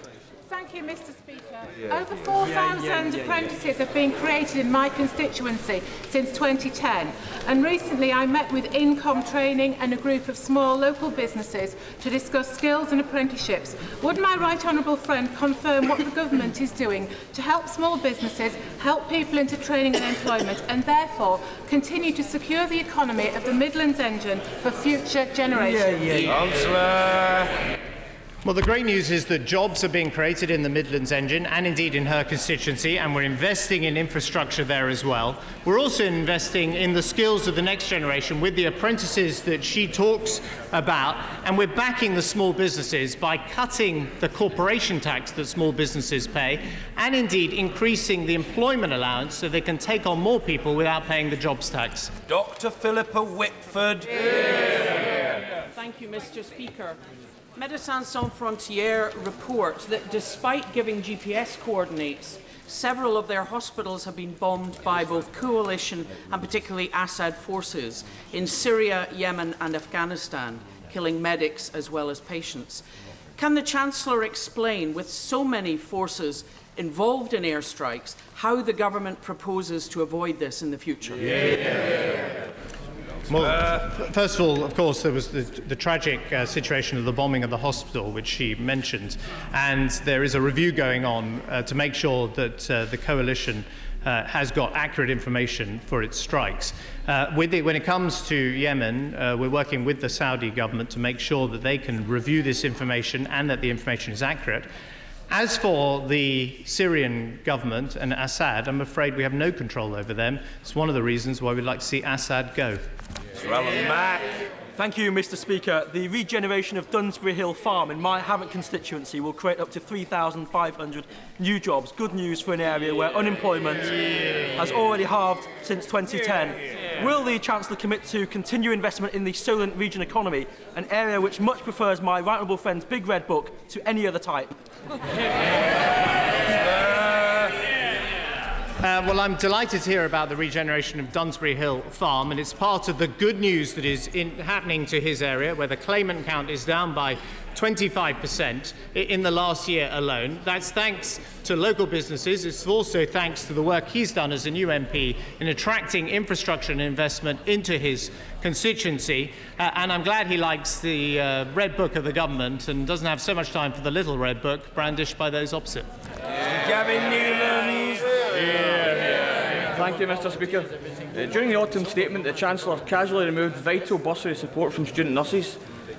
Thank you, Mr. Over 4,000 apprentices have been created in my constituency since 2010 and recently I met with In-Comm Training and a group of small local businesses to discuss skills and apprenticeships. Would my right honourable friend confirm what the government is doing to help small businesses, help people into training and employment and therefore continue to secure the economy of the Midlands engine for future generations? Yeah, yeah. Well, the great news is that jobs are being created in the Midlands engine and indeed in her constituency, and we're investing in infrastructure there as well. We're also investing in the skills of the next generation with the apprentices that she talks about, and we're backing the small businesses by cutting the corporation tax that small businesses pay and indeed increasing the employment allowance so they can take on more people without paying the jobs tax. Dr. Philippa Whitford. Yeah. Thank you, Mr. Speaker. Médecins Sans Frontières report that despite giving GPS coordinates, several of their hospitals have been bombed by both coalition and particularly Assad forces in Syria, Yemen, and Afghanistan, killing medics as well as patients. Can the Chancellor explain, with so many forces involved in airstrikes, how the government proposes to avoid this in the future? Yeah. Well, uh, first of all, of course, there was the, the tragic uh, situation of the bombing of the hospital, which she mentioned, and there is a review going on uh, to make sure that uh, the coalition uh, has got accurate information for its strikes. Uh, the, when it comes to Yemen, uh, we're working with the Saudi government to make sure that they can review this information and that the information is accurate. As for the Syrian government and Assad, I'm afraid we have no control over them. It's one of the reasons why we'd like to see Assad go. Mak. Thank you, Mr. Speaker. The regeneration of Dunsbury Hill Farm in my Havant constituency will create up to 3,500 new jobs. Good news for an area where unemployment has already halved since 2010. Will the Chancellor commit to continue investment in the Solent region economy, an area which much prefers my right honourable friend's Big Red Book to any other type? Uh, well, I'm delighted to hear about the regeneration of Dunsbury Hill Farm, and it's part of the good news that is in, happening to his area, where the claimant count is down by 25% in the last year alone. That's thanks to local businesses. It's also thanks to the work he's done as a new MP in attracting infrastructure and investment into his constituency. Uh, and I'm glad he likes the uh, Red Book of the government and doesn't have so much time for the little Red Book brandished by those opposite. Gavin Newlands. Thank you, Mr Speaker. Uh, during the autumn statement, the Chancellor casually removed vital bursary support from student nurses.